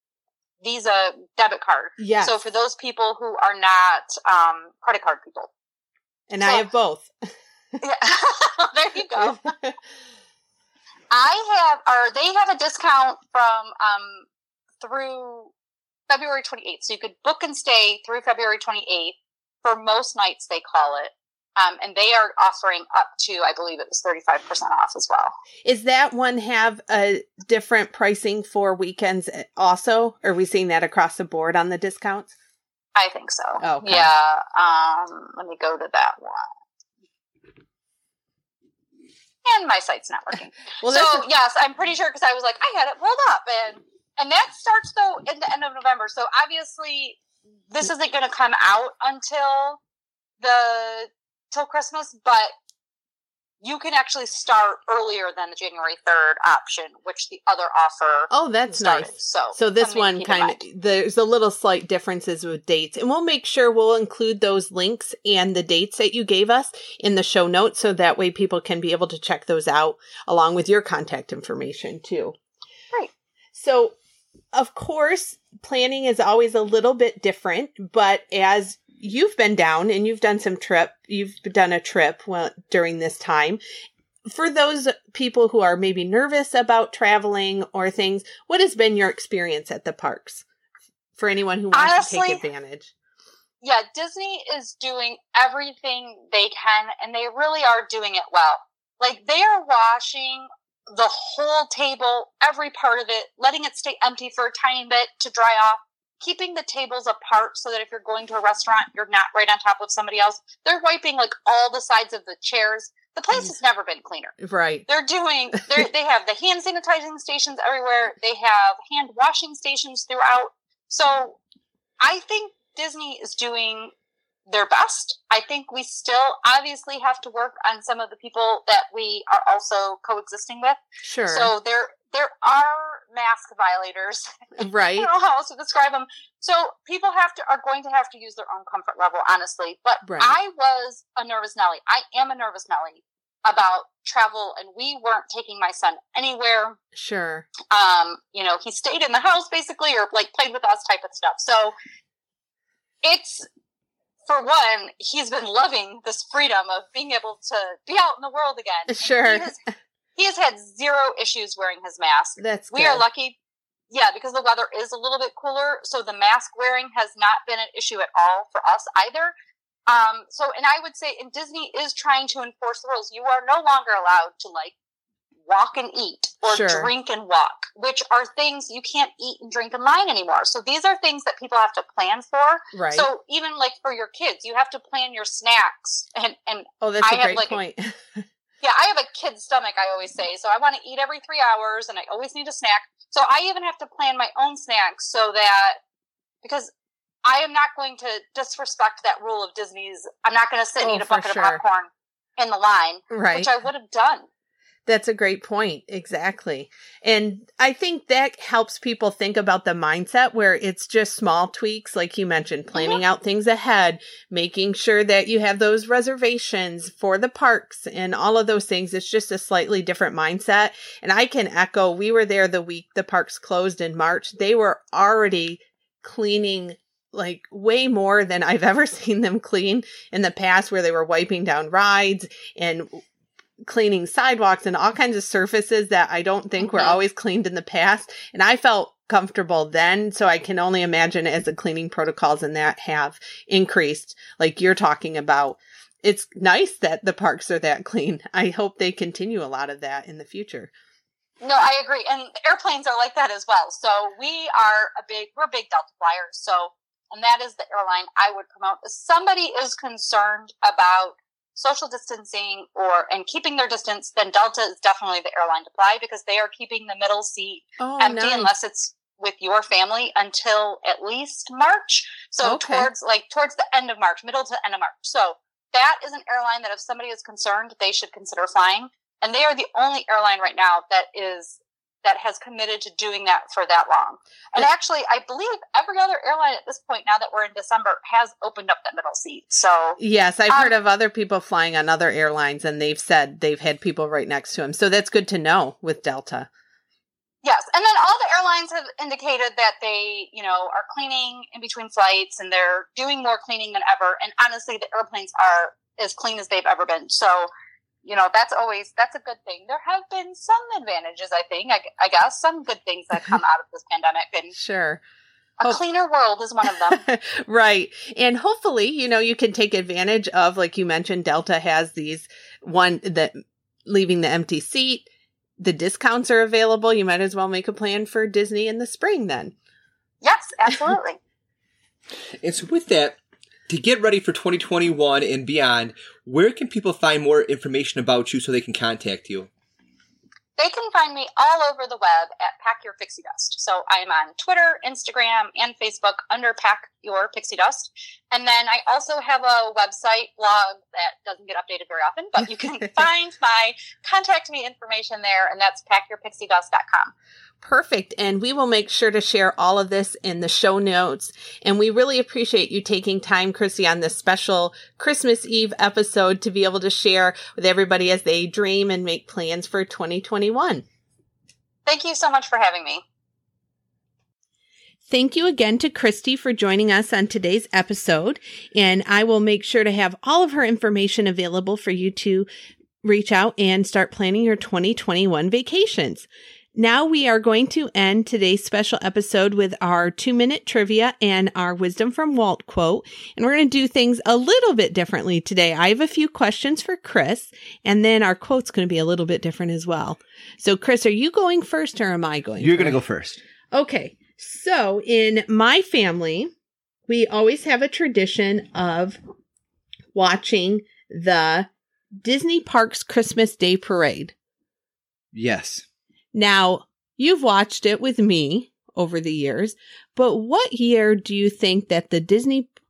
Visa debit card. Yeah. So for those people who are not um, credit card people. And so, I have both. yeah. there you go. I have, or they have a discount from um, through February 28th. So you could book and stay through February 28th for most nights, they call it. Um, and they are offering up to, I believe it was 35% off as well. Is that one have a different pricing for weekends also? Are we seeing that across the board on the discounts? I think so. Okay. Yeah. Um, let me go to that one. And my site's not working. well, so, yes, I'm pretty sure because I was like, I had it pulled up and and that starts though in the end of November. So obviously, this isn't going to come out until the till Christmas, but you can actually start earlier than the January 3rd option, which the other offer. Oh, that's started. nice. So, so this one kind of, there's a little slight differences with dates and we'll make sure we'll include those links and the dates that you gave us in the show notes. So that way people can be able to check those out along with your contact information too. Right. So of course, planning is always a little bit different, but as you've been down and you've done some trip, you've done a trip well, during this time. For those people who are maybe nervous about traveling or things, what has been your experience at the parks for anyone who wants Honestly, to take advantage? Yeah, Disney is doing everything they can and they really are doing it well. Like they are washing the whole table, every part of it, letting it stay empty for a tiny bit to dry off, keeping the tables apart so that if you're going to a restaurant, you're not right on top of somebody else. They're wiping like all the sides of the chairs. the place mm. has never been cleaner. Right. They're doing. They're, they have the hand sanitizing stations everywhere. They have hand washing stations throughout. So, I think Disney is doing their best. I think we still obviously have to work on some of the people that we are also coexisting with. Sure. So there there are mask violators. right. I don't know how else to describe them. So people have to are going to have to use their own comfort level, honestly. But Right. I was a nervous Nelly. I am a nervous Nelly about travel, and we weren't taking my son anywhere. Sure. Um, you know, he stayed in the house basically, or like played with us type of stuff. So it's for one, he's been loving this freedom of being able to be out in the world again. Sure. He has, he has had zero issues wearing his mask. That's We good. are lucky, yeah, because the weather is a little bit cooler, so the mask wearing has not been an issue at all for us either. Um, so, and I would say, and Disney is trying to enforce the rules. You are no longer allowed to like walk and eat or Sure. drink and walk, which are things you can't eat and drink in line anymore. So these are things that people have to plan for. Right. So even like for your kids, you have to plan your snacks and and oh, that's I a have, great like, a- point. yeah, I have a kid's stomach, I always say. So I want to eat every three hours and I always need a snack. So I even have to plan my own snacks so that, because I am not going to disrespect that rule of Disney's. I'm not going to sit and Oh, eat a bucket sure. of popcorn in the line, right. which I would have done. That's a great point. Exactly. And I think that helps people think about the mindset where it's just small tweaks, like you mentioned, planning out things ahead, making sure that you have those reservations for the parks and all of those things. It's just a slightly different mindset. And I can echo, we were there the week the parks closed in March. They were already cleaning like way more than I've ever seen them clean in the past, where they were wiping down rides and cleaning sidewalks and all kinds of surfaces that I don't think were Mhm. always cleaned in the past. And I felt comfortable then. So I can only imagine as the cleaning protocols and that have increased, like you're talking about. It's nice that the parks are that clean. I hope they continue a lot of that in the future. No, I agree. And airplanes are like that as well. So we are a big, we're big Delta flyers. So, and that is the airline I would promote. If somebody is concerned about social distancing or, and keeping their distance, then Delta is definitely the airline to fly because they are keeping the middle seat Oh, empty nice. unless it's with your family until at least March. So Okay. towards like towards the end of March, middle to end of March. So that is an airline that if somebody is concerned, they should consider flying. And they are the only airline right now that is that has committed to doing that for that long. And actually, I believe every other airline at this point, now that we're in December, has opened up that middle seat. So Yes, I've Um, heard of other people flying on other airlines and they've said they've had people right next to them. So that's good to know with Delta. Yes, and then all the airlines have indicated that they, you know, are cleaning in between flights and they're doing more cleaning than ever. And honestly, the airplanes are as clean as they've ever been. So, you know, that's always that's a good thing. There have been some advantages, I think. I, I guess some good things that come out of this pandemic, and Sure. a Oh. cleaner world is one of them. right. And hopefully, you know, you can take advantage of, like you mentioned, Delta has these one that leaving the empty seat. The discounts are available. You might as well make a plan for Disney in the spring then. yes, absolutely. And so, with that, to get ready for 2021 and beyond, where can people find more information about you so they can contact you? They can find me all over the web at Pack Your Pixie Dust. So I'm on Twitter, Instagram, and Facebook under Pack Your Pixie Dust. And then I also have a website blog that doesn't get updated very often, but you can find my contact me information there, and that's packyourpixiedust.com. Perfect. And we will make sure to share all of this in the show notes. And we really appreciate you taking time, Christy, on this special Christmas Eve episode to be able to share with everybody as they dream and make plans for 2021. Thank you so much for having me. Thank you again to Christy for joining us on today's episode. And I will make sure to have all of her information available for you to reach out and start planning your 2021 vacations. Now we are going to end today's special episode with our two minute trivia and our wisdom from Walt quote. And we're going to do things a little bit differently today. I have a few questions for Kris and then our quote's going to be a little bit different as well. So Kris, are you going first or am I going? You're going to go first. Okay. So in my family, we always have a tradition of watching the Disney Parks Christmas Day Parade. Yes. Now, you've watched it with me over the years, but what year do you think that the Disney